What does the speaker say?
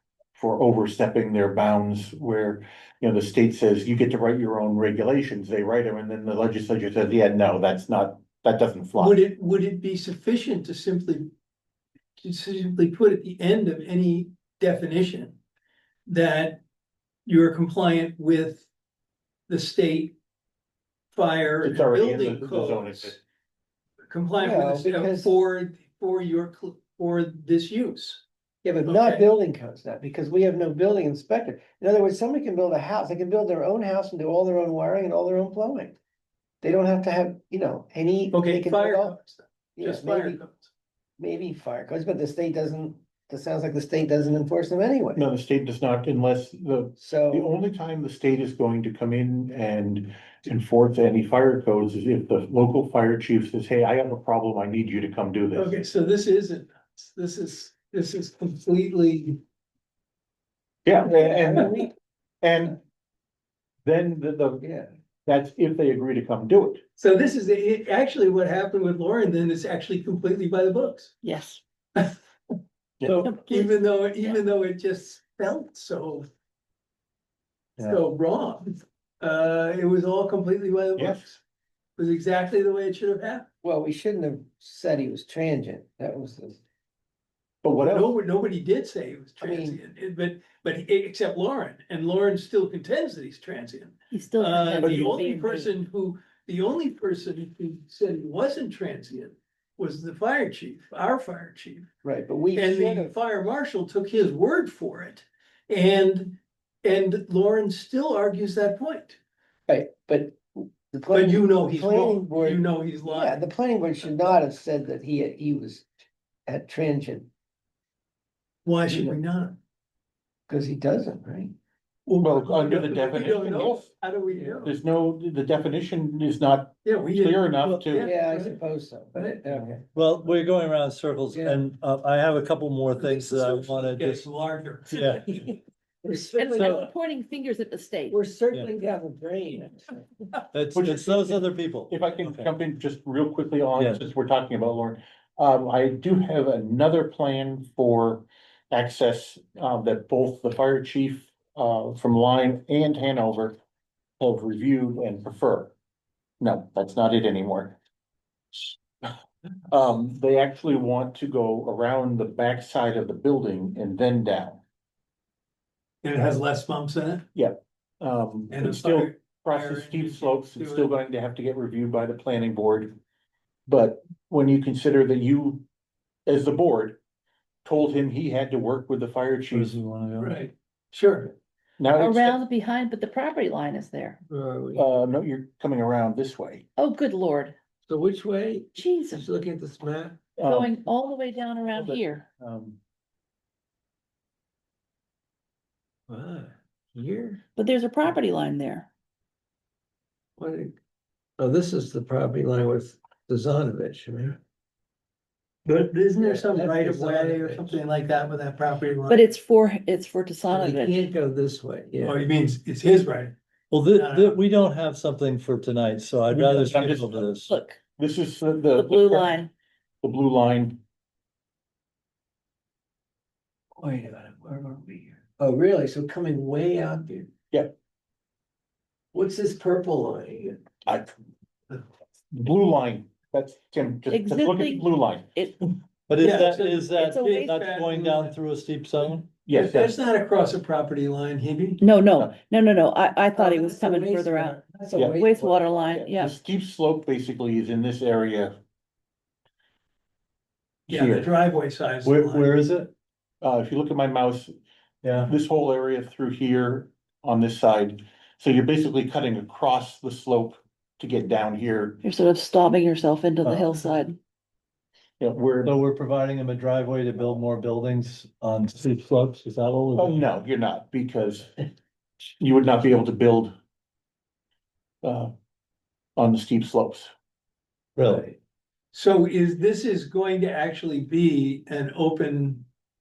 for overstepping their bounds where, you know, the state says you get to write your own regulations, they write them, and then the legislature says, yeah, no, that's not, that doesn't fly. Would it, would it be sufficient to simply, to simply put at the end of any definition that you're compliant with the state fire and It's already in the- building the zone, codes? it's- Compliant with the No, state because- for, for your, cl- for this use. Yeah, but not Okay. building codes now, because we have no building inspector. In other words, somebody can build a house, they can build their own house and do all their own wiring and all their own plumbing. They don't have to have, you know, any. they Okay, can fire put all- codes, yeah, just fire maybe- codes. Maybe fire codes, but the state doesn't, it sounds like the state doesn't enforce them anyway. No, the state does not unless the, the So, only time the state is going to come in and enforce any fire codes is if the local fire chief says, hey, I have a problem, I need you to come do this. Okay, so this isn't, this is, this is completely. Yeah, and, I and- don't need- and then the, the, yeah, that's if they agree to come do it. So this is, it, actually what happened with Lauren then is actually completely by the books. Yes. So Complete- even though, even though it just felt so. So wrong, uh, it was all completely by the Yes. books. It Was exactly the way it should have happened. well, we shouldn't have said he was transient. That was the, But what else? Nobody, nobody did say it was I mean- transient, it- but, but he- except Lauren, and Lauren still contends that he's transient. He's still. Uh, gonna have the to only be- person who, the only person who said he wasn't transient was the fire chief, our fire chief. right, but we And should the have, fire marshal took his word for it. And, and Lauren still argues that point. right, but. the But you know the he's planning wrong. board- You know he's Yeah, lying. the planning board should not have said that he, he was at transient, Why should we not? because he doesn't, right? Well, under the We don't definition, know. yes. How do we know? There's no, the definition is not Yeah, we clear didn't. enough to. Yeah, I right. suppose so, but, Right. okay. Well, we're going around in circles Yeah. and uh, I have a couple more things that I wanna Gets just, larger. yeah. We're And circling, I'm pointing fingers at the state. we're circling down the drain. It's, Which- it's those other people. If I can Okay. jump in just real quickly on, Yeah. since we're talking about Lauren, um, I do have another plan for access, um, that both the fire chief, uh, from Lyme and Hanover have reviewed and prefer. No, that's not it anymore. Um, they actually want to go around the backside of the building and then down, And it has less bumps in it. um, And and it's still. still, crosses Fire steep engine slopes and to still it. going to have to get reviewed by the planning board. But when you consider that you, as the board, told him he had to work with the fire Where does Mm-hmm. chief, he wanna go? right, sure. now it's, Around behind, but the property line is there. uh, no, you're coming around this way. Oh, good lord. So which way, Jesus, looking at this map? Um, going all the way down around but- here. um, Ah, here, But there's a property line there. what, oh, this is the property line with Dezonovich, right? But isn't there some Yeah, that's right of the way or zone. something like that with that property line? But it's for, it's for You can't Tassanovich. go this way, Oh, yeah. you mean it's- it's his right? Well, thi- No, no, thi- no. we don't have something for tonight, so I'd We don't. rather I'm skip just- over this. Look, This is the, the the. blue line. The blue line, Wait a minute, where are we here? Oh, really? So coming way out there? Yep. What's this purple line here? I, blue line, that's Tim, just just look at the Existing- blue line. It, But is Yeah, that, it's a- is that, it's a waste that's bag. going down through a steep zone? Yes, That's that's, not across a property line, Hebe. no, no, no, no, no. I, I thought he Oh, was that's a coming further wastewater. out. That's a Yeah. wastewater. Wastewater line, the yeah. steep slope basically is in this area. Yeah, the Here, driveway size. Where, where is it? uh, if you look at my mouse, Yeah, this whole area through here on this side. So you're basically cutting across the slope to get down here, You're sort of stomping yourself into the Oh. hillside. you know, where, so we're providing him a driveway to build more buildings on steep slopes, is that all? oh, of it? no, you're not, because you would not be able to build uh, on the steep slopes. Really? So is, this is going to actually be an open